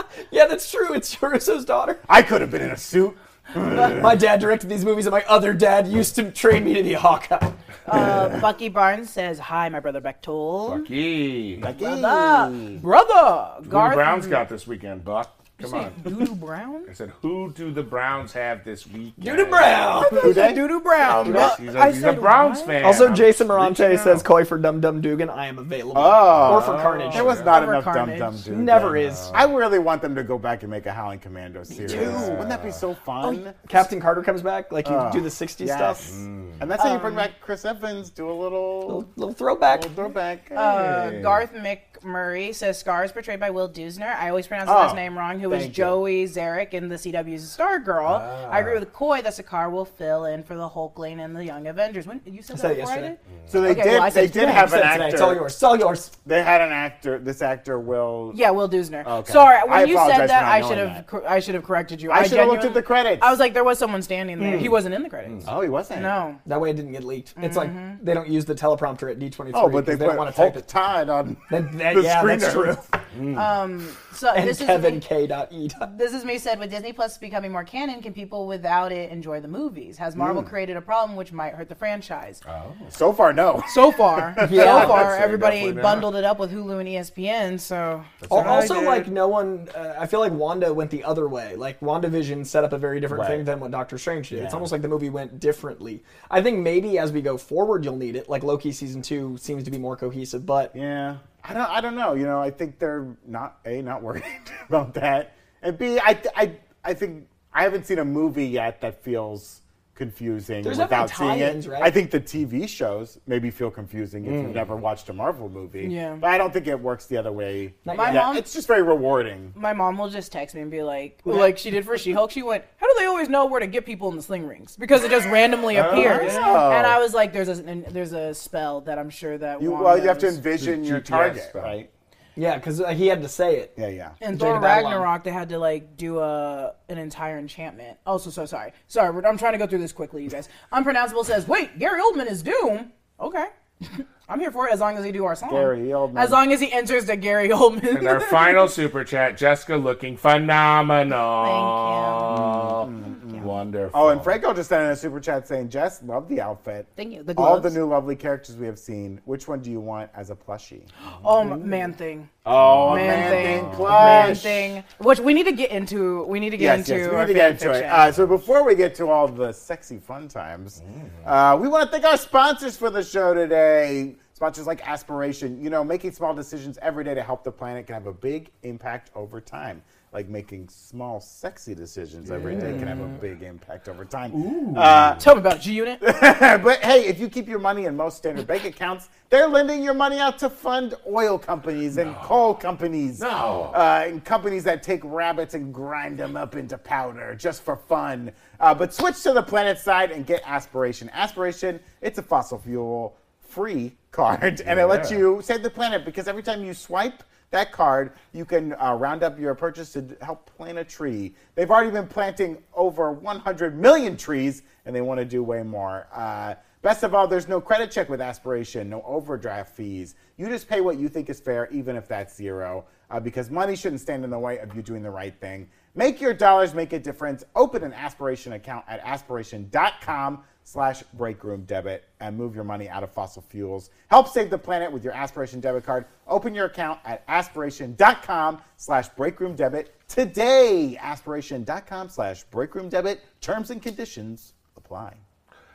Yeah, that's true. It's Russo's daughter. I could have been in a suit. My dad directed these movies, and my other dad used to train me to be a Hawkeye. Uh, Bucky Barnes says, "Hi, my brother Bechtel." Lucky. Brother, brother, Who the Garth. Browns got this weekend, Buck? Come Say, on. Doodoo Brown. I said, who do the Browns have this weekend? Dude, Brown. Doodoo Brown. Um, bro. He's a, he's a Uh, I said, Browns what? fan. Also, I'm Jason reaching Morante out. says, "Coy for Dum Dum Dugan, I am available." Oh. or for Carnage. There was not Never enough dumb Carnage. dumb dude. Never is. I really want them to go back and make a Howling Commando series. Wouldn't that be so fun? Captain Carter comes back, like you do the '60s Oh, Yes. stuff. Oh. And that's how you bring back Chris Evans. Do a little, Little, little throwback. little throwback. Uh, Garth McMurray says Scar is portrayed by Will Dusner. I always pronounce his Oh, last name wrong. Who was thank you. Ah. Joey Zarek in the CW's Star Girl? I agree with Coy that Scar will fill in for the Hulkling and the Young Avengers. When you said said that it before I yesterday. did? so they okay, did. well, I said they today. did have Said an it today. It's all actor. yours. It's all yours. They had an actor. This actor will. Yeah, Will Dusner. Oh, Okay. Sorry, when I you said apologize that, for not I knowing should have that. cor- I should have corrected you. I should have looked at genuinely- the credits. Hmm. I was like, there was someone standing there. He wasn't in the credits. oh, he wasn't. No. That way it didn't get leaked. It's like they don't use the teleprompter at D23. Mm-hmm. Oh, but 'cause they, they put don't want to type Hulk it. Todd on Then- then- the yeah, screener. that's true. So And this Kevin is K. dot E. dot- this is me said with Disney Plus becoming more canon, can people without it enjoy the movies? Has Marvel Hmm. created a problem which might hurt the franchise? So far, no. So far, so far, say everybody definitely not. bundled it up with Hulu and E ESPN. So Al- what I Also, did. like no one, uh, I feel like Wanda went the other way. Like WandaVision set up a very different Right. thing than what Doctor Strange did. It's almost like the movie went differently. I think maybe as we go forward, you'll need it. Like Loki season two seems to be more cohesive, but Yeah, I don't. I don't know. You know, I think they're not a not worried about that, and b I th- I I think I haven't seen a movie yet that feels confusing There's without definitely seeing it. tie-ins, right? Mm. I think the TV shows maybe feel confusing if you've never watched a Marvel movie. Yeah. but I don't think it works the other way. My Yeah, mom- it's just very rewarding. my mom will just text me and be like, like she did for She Hulk. She went, "How do they always know where to get people in the sling rings? Because it just randomly appears." Oh, yeah. And I was like, "There's a an- there's a spell that I'm sure that You Wong well, you have to knows." envision The your GPS target, stuff. right? yeah, because he had to say it. Yeah, yeah. In Jacob Thor Batalon. Ragnarok, they had to like do a an entire enchantment. Also, so sorry, sorry. we're- I'm trying to go through this quickly, you guys. Unpronounceable says, "Wait, Gary Oldman is Doom." Okay, I'm here for it as long as they do our song. Gary Oldman. As long as he enters the Gary Oldman. And our final super chat, Jessica looking phenomenal. Mm-hmm. Thank you. Wonderful. Oh, and Franco just sent in a super chat saying, "Jess, love the outfit. Thank you. The All the gloves. new lovely characters we have seen. Which one do you want as a plushie?" oh man, thing. Oh, Man thing. Man plush. thing. Which we need to get into. We need to get Yes, into. yes, we our need to get fan into it. fiction. Uh, so before we get to all the sexy fun times, uh, we want to thank our sponsors for the show today. Sponsors like Aspiration, you know, making small decisions every day to help the planet can have a big impact over time. Like making small, sexy decisions every day can have a big impact over time. Uh, Tell me about G Unit. but hey, if you keep your money in most standard bank accounts, they're lending your money out to fund oil companies and coal companies. No. Uh, and companies that take rabbits and grind them up into powder just for fun. Uh, but switch to the planet side and get aspiration. Aspiration, it's a fossil fuel free card, and it lets Yeah. you save the planet because every time you swipe, that card, you can uh, round up your purchase to help plant a tree. They've already been planting over 100 million trees, and they want to do way more. Uh, best of all, there's no credit check with aspiration, no overdraft fees. You just pay what you think is fair, even if that's zero, uh, because money shouldn't stand in the way of you doing the right thing. Make your dollars make a difference. Open an aspiration account at aspiration.com slash breakroom debit and move your money out of fossil fuels. Help save the planet with your aspiration debit card. Open your account at aspiration.com slash breakroom debit today. Aspiration.com slash breakroom debit. Terms and conditions apply.